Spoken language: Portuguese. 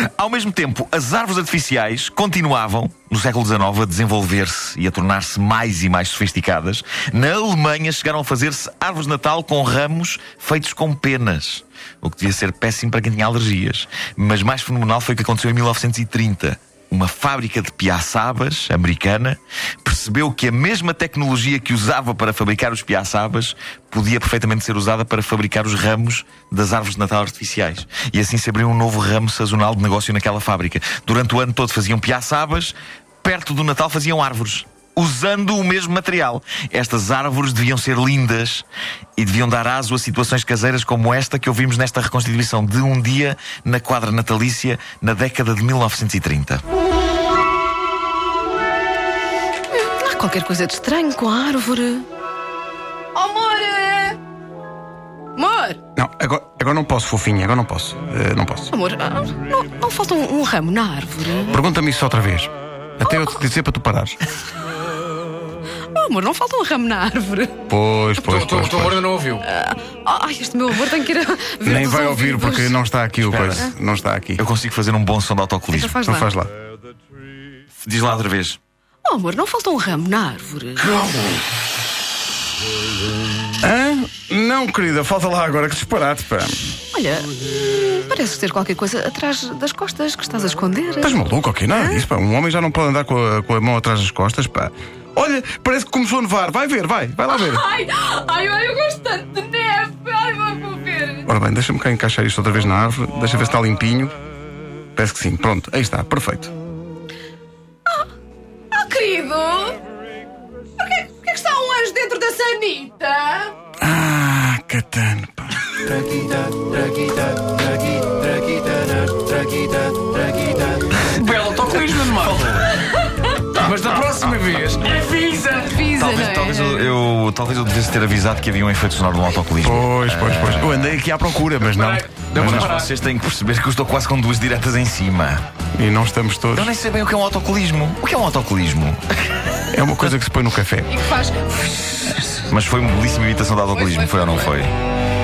Ao mesmo tempo, as árvores artificiais continuavam, no século XIX, a desenvolver-se e a tornar-se mais e mais sofisticadas. Na Alemanha chegaram a fazer-se árvores de Natal com ramos feitos com penas. o que devia ser péssimo para quem tinha alergias. Mas mais fenomenal foi o que aconteceu em 1930. Uma fábrica de piaçabas americana percebeu que a mesma tecnologia que usava para fabricar os piaçabas podia perfeitamente ser usada para fabricar os ramos das árvores de Natal artificiais. E assim se abriu um novo ramo sazonal de negócio naquela fábrica. Durante o ano todo faziam piaçabas, perto do Natal faziam árvores usando o mesmo material. Estas árvores deviam ser lindas e deviam dar aso a situações caseiras como esta que ouvimos nesta reconstituição de um dia na quadra natalícia na década de 1930. Hum, Há qualquer coisa de estranho com a árvore. Oh, amor! Amor! Não, agora, agora não posso, fofinha, agora não posso. Eh, não posso. Amor, ah, não, não falta um, um ramo na árvore? Pergunta-me isso outra vez. Até eu te dizer para tu parares. Oh, amor, não falta um ramo na árvore. Pois, Tu- pois, tu- pois. tu pois. ainda não ouviu. Oh, ai, este meu amor tem que ir a ver Nem os vai ouvir ouvidos. porque não está aqui o Espera. coisa. Não está aqui. Eu consigo fazer um bom som de Então autocolismo. faz Então lá. faz lá. Diz lá outra vez. Oh, amor, não falta um ramo na árvore. Hã? Não, querida, falta lá agora que disparate, pá. Olha, hum, parece ter qualquer coisa atrás das costas que estás a esconder. Estás maluco, ok? Nada disso, pá. Um homem já não pode andar com a, com a mão atrás das costas, pá. Olha, parece que começou a nevar. Vai ver, vai, vai lá ver. Ai, ai, ai, eu gosto tanto de neve. Ai, vou ver. Ora bem, deixa-me cá encaixar isto outra vez na árvore. Deixa ver se está limpinho. Parece que sim. Pronto, aí está, perfeito. Oh, querido, porquê, porquê que está um anjo dentro da sanita? Ah, Catano, pá. Belo autocolismo, Marco. Mas da próxima vez, avisa. Pisa, Talvez, não é? talvez eu, eu- talvez eu devesse ter avisado que havia um efeito sonoro de um autocolismo. Pois, pois, pois. Eu andei aqui à procura, mas não. Deu Mas para não, parar. vocês têm que perceber que eu estou quase com duas diretas em cima. E não estamos todos. Eu nem sei bem o que é um autocolismo. O que é um autocolismo? É uma coisa que se põe no café. E que faz. Mas foi uma belíssima imitação de autocolismo, foi ou não foi?